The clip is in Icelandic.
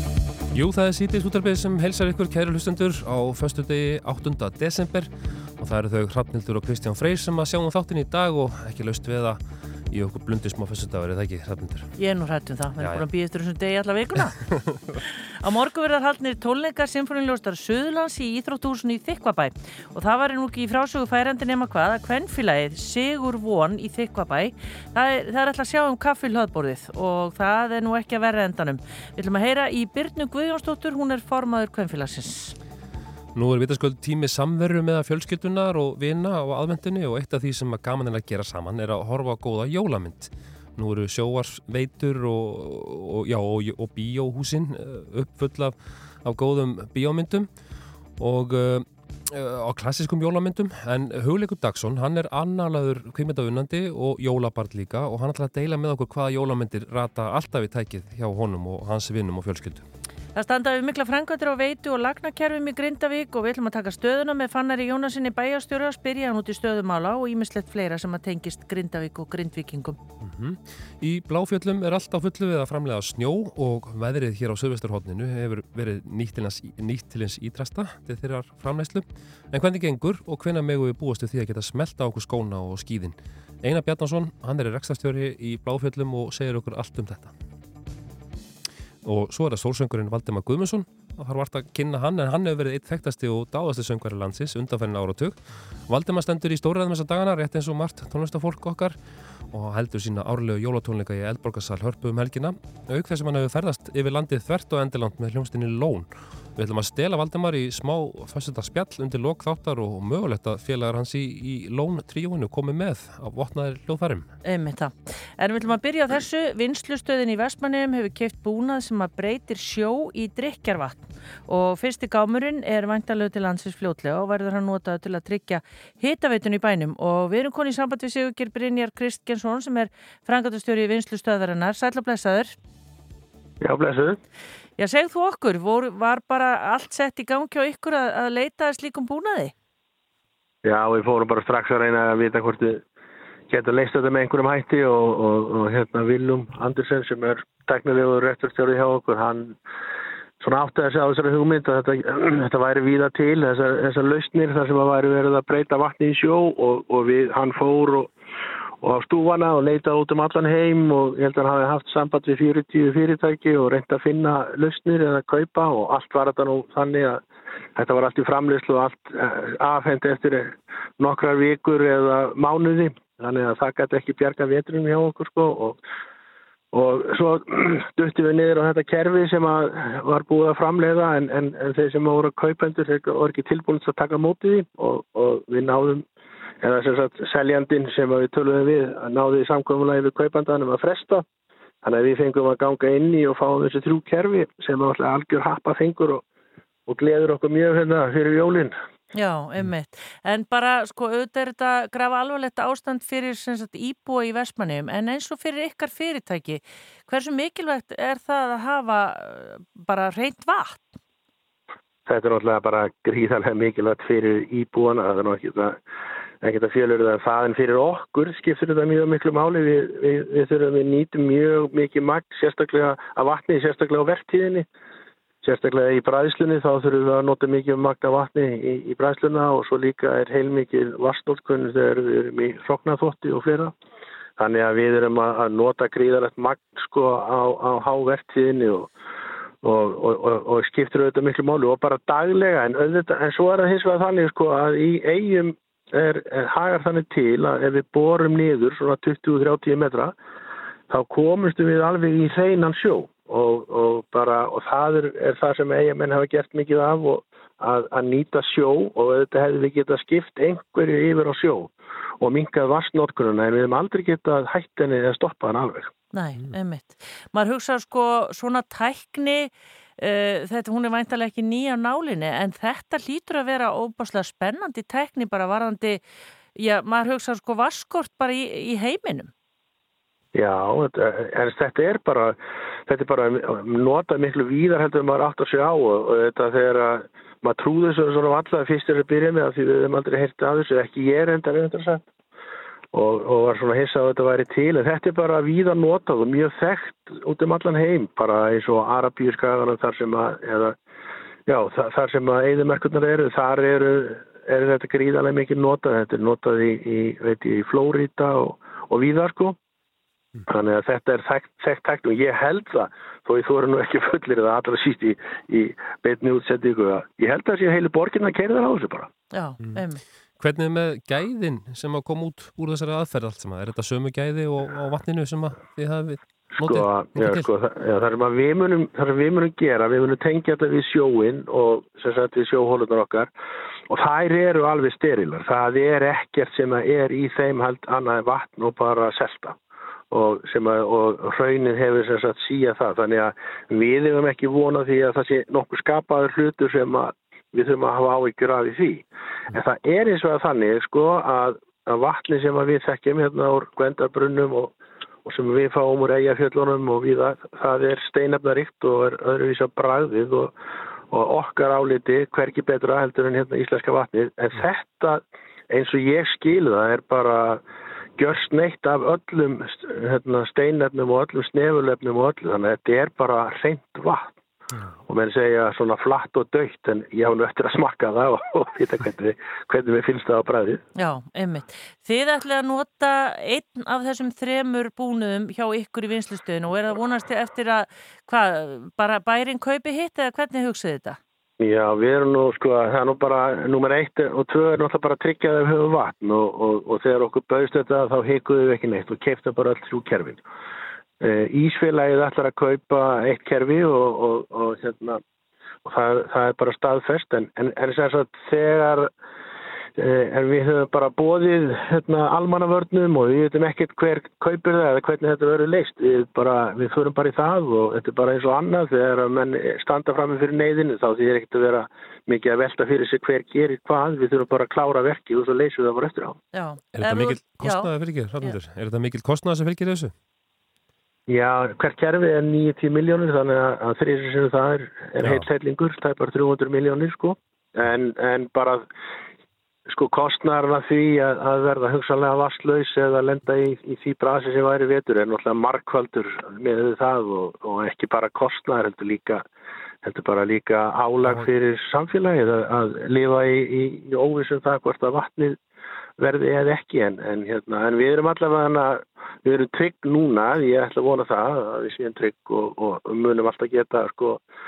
Jú, það er Sýteis útvarfið sem helsar ykkur kæru hlustendur á förstu degi 8. desember og það eru þau Hrafnildur og Kristján Freyr sem að sjá um þáttin í dag og ekki laust við að í okkur blundu smá fyrstudagur, er það ekki, Hrafnundur? Ég er nú hrætt um það, við Já, erum búin að býja eftir þessum degi alla vikuna. á morgu verðar haldnir tónleikar Sinfoníljóstar Suðurlands í Íþróttúsin í Þykvabæ og það var nú ekki í frásögu færandi nema hvað að kvennfélagið Sigur Von í Þykvabæ, það er, það er alltaf að sjá um kaffi hlöðborðið og það er nú ekki að verða endanum. Við ætlum að heyra í Byrnu Guðjónsdóttur, hún er formaður kvennfélagsins. Nú er vitaskuld tími samveru með fjölskyldunar og vina á aðvendinni og eitt af því sem að gaman er að gera saman er að horfa á góða jólamynd. Nú eru sjóarsveitur og, og, og, og bíóhúsin uppfull af, af góðum bíómyndum og uh, á klassiskum jólamyndum en Hugleikur Dagsson, hann er annalaður kvímyndaunandi og jólabart líka og hann ætla að deila með okkur hvaða jólamyndir rata alltaf í tækið hjá honum og hans vinnum og fjölskyldu. Það standaði mikla frangvættir á veitu og lagnakerfum í Grindavík og við ætlum að taka stöðuna með Fannari Jónasinni bæjastjóru að spyrja hann út í stöðumála og ímislegt fleira sem að tengist Grindavík og Grindvíkingum. Mm -hmm. Í Bláfjöllum er alltaf fullu við að framlega snjó og veðrið hér á Söðvesturhóttninu hefur verið nýtt til eins ídrasta til þeirrar framlegslu. En hvernig gengur og hvenna megu við búastu því að geta smelta okkur skóna og skýðin? Einar Bjarnason, hann er rekstastjóri í Bláfjöllum og segir okkur allt um þetta og svo er það sólsöngurinn Valdemar Guðmundsson. Og þar vart að kynna hann en hann hefur verið eitt þekktasti og dáðasti söngvari landsins undanferðin áratug. Valdemar stendur í stóraðum þessa dagana rétt eins og margt tónlistafólk okkar og heldur sína árlegu jólatónleika í Eldborgarsal hörpu um helgina auk þess að hann hefur ferðast yfir landið þvert og endiland með hljómsdynni Lón Við ætlum að stela Valdemar í smá fyrstöldarspjall undir lokþáttar og mögulegt að félagar hans í, í Lón tríóinu komi með á votnaðir hljóðfærum. Einmitt það. En við ætlum að byrja á þessu. Vinslustöðin í Vestmannum hefur keift búnað sem að breytir sjó í drikjarvatn og fyrsti gámurinn er vantalegu til landsins fljótlega og verður hann notað til að tryggja hitaveitun í bænum og við erum konið í samband við Sigur Brynjar Kristgjensson sem er frangatastjóri í vinslustöðarinnar. Sætla blessaður. Já, blessaður. Já, segð þú okkur, vor, var bara allt sett í gangi á ykkur að, að leita slíkum búnaði? Já, við fórum bara strax að reyna að vita hvort við getum leist þetta með einhverjum hætti og, og, og hérna Viljum Andersen sem er teknilegur rektorstjórið hjá okkur, hann svona átti segja á þessari hugmynd að þetta, þetta væri víða til, þessar, þessar lausnir þar sem að væri verið að breyta vatni í sjó og, og við, hann fór og og á stúfana og leita út um allan heim og ég held að hann hafi haft samband við 40 fyrirtæki og reynda að finna lausnir eða kaupa og allt var þetta nú þannig að þetta var allt í framleyslu og allt afhengt eftir nokkrar vikur eða mánuði. Þannig að það gæti ekki bjarga vetrunum hjá okkur sko og, og svo duttum við niður á þetta kerfi sem var búið að framleiða en, en, en þeir sem voru kaupendur voru ekki tilbúin að taka mótið því og, og við náðum eða sem sagt seljandin sem við töluðum við náði í samkvæmulegi við kaupandanum að fresta þannig að við fengum að ganga inn í og fáum þessi þrjú kerfi sem alltaf algjör happa fengur og, og gleður okkur mjög hérna fyrir jólinn Já, einmitt. En bara, sko, auðvitað er þetta grafa alvarlegt ástand fyrir sagt, íbúa í Vestmannum, en eins og fyrir ykkar fyrirtæki, hversu mikilvægt er það að hafa bara reynd vatn? Þetta er náttúrulega bara gríðarlega mikilvægt fyrir íbúana, það er náttúrulega ekkert að fjölur það en fyrir okkur skiptur þetta mjög miklu máli. Við, við, við þurfum við nýtum mjög mikið magt sérstaklega að vatni, sérstaklega á verktíðinni sérstaklega í bræðslunni þá þurfum við að nota mikið magt af vatni í, í bræðsluna og svo líka er heilmikið vastnótkunn þegar við erum í hróknaþótti og fleira. Þannig að við erum að, að nota gríðarlegt magt sko á, á háverktíðinni og Og, og, og, og skiptir auðvitað miklu málu og bara daglega. En, auðvitað, en svo er það hins vegar þannig sko að í eigum er, er hagar þannig til að ef við borum niður svona 20-30 metra þá komumstu við alveg í hreinan sjó og, og bara og það er, er það sem eigamenn hafa gert mikið af að, að nýta sjó og þetta hefði við getað skipt einhverju yfir á sjó og minkað vastnótkununa en við hefum aldrei getað hættinni eða stoppað hann alveg. Nei, einmitt. Maður hugsa sko svona tækni þetta hún er væntalega ekki nýja nálinni en þetta hlýtur að vera óbáslega spennandi tækni bara varðandi já, maður hugsa sko vaskort bara í, í heiminum. Já, en þetta er bara þetta er bara nota miklu víðar heldur maður átt að sjá og, þetta þegar að maður trúður svo svona alltaf fyrstir að byrja með því við hefum aldrei heyrtið að þessu, ekki ég er enda reyndar sagt og, og var svona hissa að þetta væri til en þetta er bara víða notað og mjög þekkt út um allan heim bara eins og Arabíuskaganum þar sem að eða, já, þar, þar sem að eðimerkurnar eru, þar eru, eru þetta gríðarlega mikið notað, þetta er notað í, í, veit í Flórida og, og víðar sko. Þannig að þetta er þekkt, þekkt, þekkt og ég held það þó ég þú eru nú ekki fullir eða allra síst í, í beitni útsettingu ég held það að sé heilu borgin að keira það á þessu bara. Já, einmitt. Hvernig er með gæðin sem að koma út úr þessari aðferð allt saman? Er þetta sömu gæði og á vatninu sem að þið hafið Sko, notið, já, notið til? sko, það, já, það sem að við munum, það sem við munum gera, við munum tengja þetta við sjóin og sem sagt við sjóhólunar okkar og þær eru alveg sterilar. Það er ekkert sem að er í þeim held annað vatn og bara selta og sem að og hraunin hefur sem sagt síja það. Þannig að við hefum ekki vonað því að það sé nokkuð skapaður hlutur sem að við þurfum að hafa áhyggjur af því. En það er eins og að þannig sko að, að vatni sem að við þekkjum hérna úr Gvendarbrunnum og og sem við fáum úr eigafjöllunum og við það er steinefnaríkt og er öðruvísa bragðið og, og okkar áliti hverki betra heldur en hérna íslenska vatnið. En þetta eins og ég skilu það er bara gjörst neitt af öllum hérna, steinefnum og öllum snefulefnum og öllum þannig að þetta er bara reynd vatn og menn segja svona flatt og dögt en ég hafa nú eftir að smakka það og, vita hvernig, hvernig við finnst það á bræðið. Já, einmitt. Þið ætlaði að nota einn af þessum þremur búnuðum hjá ykkur í vinslustöðinu og er það vonast eftir að, hvað, bara bærin kaupi hitt eða hvernig hugsaði þetta? Já, við erum nú, sko, það er nú bara, nummer eitt og tvö er náttúrulega bara að tryggja það við höfum vatn og, og, og þegar okkur bauðst þetta þá heikuðum við ekki neitt og keifta bara öll þrjú kerfin. Uh, Ísfélagið ætlar að kaupa eitt kerfi og, og, og, hérna, og það, það er bara staðfest en, en, en sem sagt þegar uh, en við höfum bara bóðið hérna, almannavörnum og við veitum ekkert hver kaupir það eða hvernig þetta verður leist við, bara, við förum bara í það og þetta er bara eins og annað þegar menn standa fram með fyrir neyðinu þá því er ekkert að vera mikið að velta fyrir sig hver gerir hvað við þurfum bara að klára verki og svo leysum við það bara eftir á Já. Er þetta mikil kostnaði fylgir? Er þetta mikil kostnaði sem fylgir þessu? Já, hvert kerfi er 90 miljónir þannig að þrýsir sem það er, er hellingur, það er bara 300 miljónir sko. En, en bara sko kostnarna því að, að verða hugsanlega vasslaus eða lenda í, í því brasi sem væri vetur er náttúrulega markvaldur með það og, og ekki bara kostnar heldur líka heldur bara líka álag fyrir samfélagið að, að lifa í, í, í óvissum það hvort að vatnið verði eða ekki en, en, hérna, en við erum allavega við erum trygg núna, ég ætla að vona það að við séum trygg og, og munum alltaf geta sko